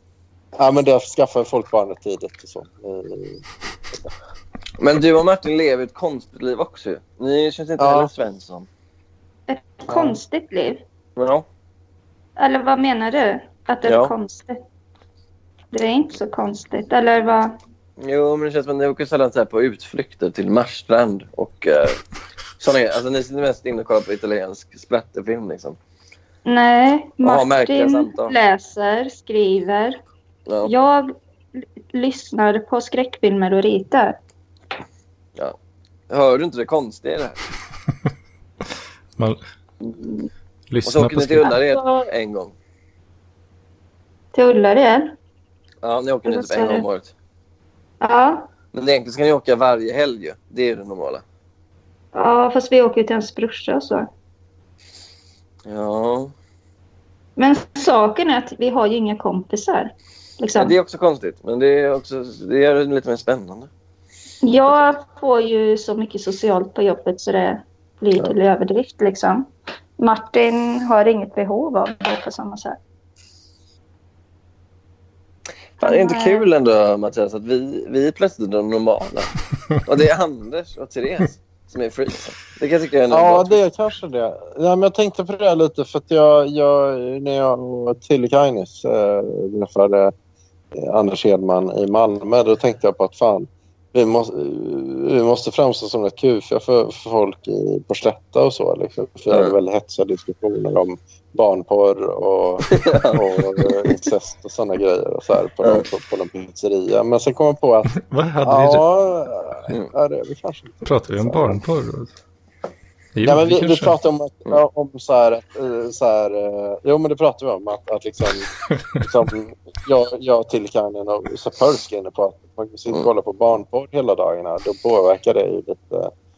Ja, men det skaffar folk barnet tidigt och så. Eh, Men du och Martin lever ett konstigt liv också ju. Ni känns inte Ja. heller Svensson. Konstigt liv. Men ja. Eller vad menar du? Att det Ja. är konstigt? Det är inte så konstigt. Eller vad? Jo, men det känns som att ni åker sällan så här på utflykter till Marstrand och eh, såna grejer. Alltså ni sitter mest inne och kollar på italiensk splatterfilm liksom. Nej, Ja, märkliga Martin samtal. läser, skriver. Ja. Jag l- lyssnar på skräckfilmer och ritar. Ja. Hör du inte det konstiga i det här? Man... och så Lyssna åker på ni till skräck. Ullared en gång. Till Ullared? Ja, ni åker Vad dit sa typ en gång du? om året. Ja. Men egentligen ska ni åka varje helg ju. Det är ju det normala. ja, fast vi åker ju till hans brorsa och så. Ja. Men saken är att vi har ju inga kompisar. Ja, Liksom. det är också konstigt, men det, är också, det gör det lite mer spännande. Jag får ju så mycket socialt på jobbet så det blir till överdrift. Liksom. Martin har inget behov av det på samma sätt. Fan, det är inte Nej. kul ändå, Mattias, att vi, vi är plötsligt de normala. Och det är Anders och Therese som är freaks. Det kan jag tycka är en Ja, det är kanske det. Ja, men jag tänkte på det här lite för att jag, jag när jag och Tillikainus eh, träffade eh, Anders Hedman i Malmö, då tänkte jag på att fan, vi måste, vi måste framstå som rätt kufiga för, för folk i Porsletta och så. Liksom. För jag hade väldigt hetsiga diskussioner om barnporr och, och eh, incest och sådana grejer och så här, på, någon, på, på någon pizzeria. Men sen kom jag på att... Vad hade vi det? ja, ja, det är väl kanske Pratar vi om barnporr? då? Det Nej, gjorde men vi, vi kanske. Mm. pratade om, att, ja, om så här, att, eh, så här, eh, jo men det pratade vi om att, att liksom, liksom jag, jag till Kanin och Sapolsky är inne på att man kan sitta och kolla på barnporr hela dagarna. Då påverkar det ju lite